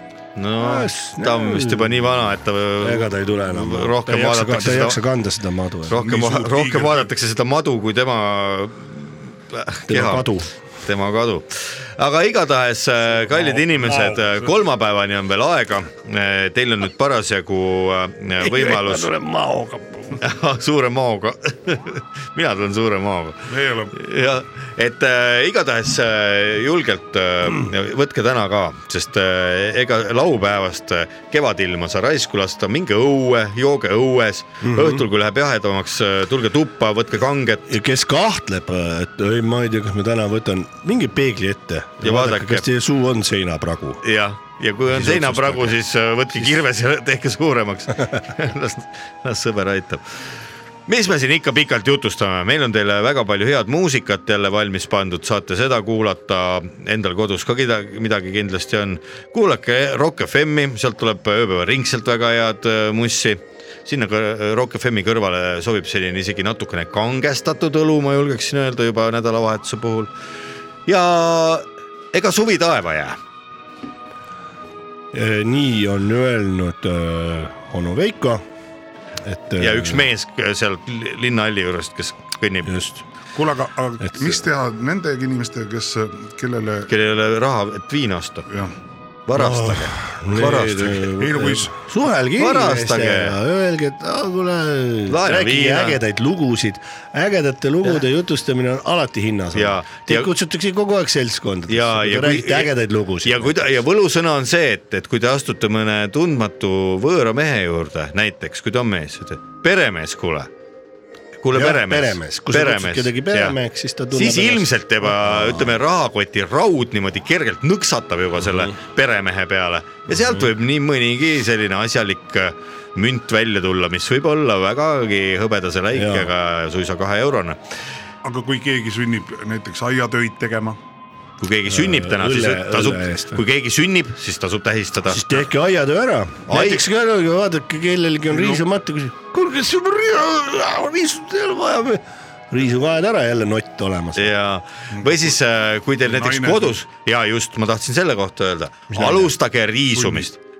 no Yes, ta on vist juba nii vana , et ta ega ta ei tule enam . ta rohkem ei jaksa ka- ta vaadatakse ei jaksa seda , kanda seda madu . rohkem , rohkem vaadatakse seda madu kui tema tema keha kadu . tema kadu . aga igatahes , kallid inimesed , kolmapäevani on veel aega . Teil on nüüd parasjagu äh, võimalus maoga . suure maoga , mina tulen suure maoga meie oleme ja et äh, igatahes äh, julgelt äh, võtke täna ka , sest äh, ega laupäevast äh, kevadilma sa raisku lasta , minge õue , jooge õues Mhm. mm , -hmm. õhtul , kui läheb jahedamaks , tulge tuppa , võtke kanget , ja kes kahtleb , et ei , ma ei tea , kas ma täna võtan , minge peegli ette Ja vaadake. kas teie suu on seinapragu . jah , ja kui on Siis seinapragu , otsustage. siis äh, võtke kirves ja tehke suuremaks . las , las sõber aitab . mis me siin ikka pikalt jutustame , meil on teile väga palju head muusikat jälle valmis pandud , saate seda kuulata , endal kodus ka midagi , midagi kindlasti on . kuulake Rock FM-i , sealt tuleb ööpäevaringselt väga head äh, mussi sinna kõr- Rock FM-i kõrvale sobib selline isegi natukene kangestatud õlu , ma julgeksin öelda juba nädalavahetuse puhul . ja ega suvi taeva jää Äh, nii on öelnud öö, onu Veiko , et . äh, ja üks mees äh, seal linnahalli juurest , kes kõnnib , just , kuule , aga , aga Et- et... mis teha nende inimestega , kes , kellele kellel ei ole raha , et viina osta , jah , varastage oh, , varastage , ei no kui s- suhelge Varastage. inimestega , öelge , et "Ah, kuule , Laena rääkige viina. ägedaid lugusid , ägedate lugude jutustamine on alati hinnas . Ja- Teid ja- kutsutakse kogu aeg seltskondades , Ja- ja te kui- räägite ägedaid lugusid . ja kui ta ja võlusõna on see , et , et kui te astute mõne tundmatu võõra mehe juurde , näiteks kui ta on mees , ütleb peremees , kuule , kuule Jah, peremees . peremees. Kui sa kutsud kedagi peremeheks, siis ta tunneb siis ennast- ilmselt juba ütleme , rahakoti raud niimoodi kergelt nõksatab juba selle mm Mhm. -hmm. peremehe peale ja sealt võib nii mõnigi selline asjalik äh, münt välja tulla , mis võib olla vägagi hõbedase läikega , suisa kahe eurone . aga kui keegi sünnib näiteks aiatöid tegema , kui keegi sünnib täna , siis õlle- tasub õlle eest või? , kui keegi sünnib , siis tasub tähistada . siis tehke aiatöö ära , Ai- näiteks ka vaadake , kellelgi on riisumata , kuulge , sul on riisu , riisud ei ole vaja või riisu kaed ära , jälle nott olemas . ja , Mm. või siis , kui teil näiteks Naine- kodus ja just ma tahtsin selle kohta öelda , alustage riisumist .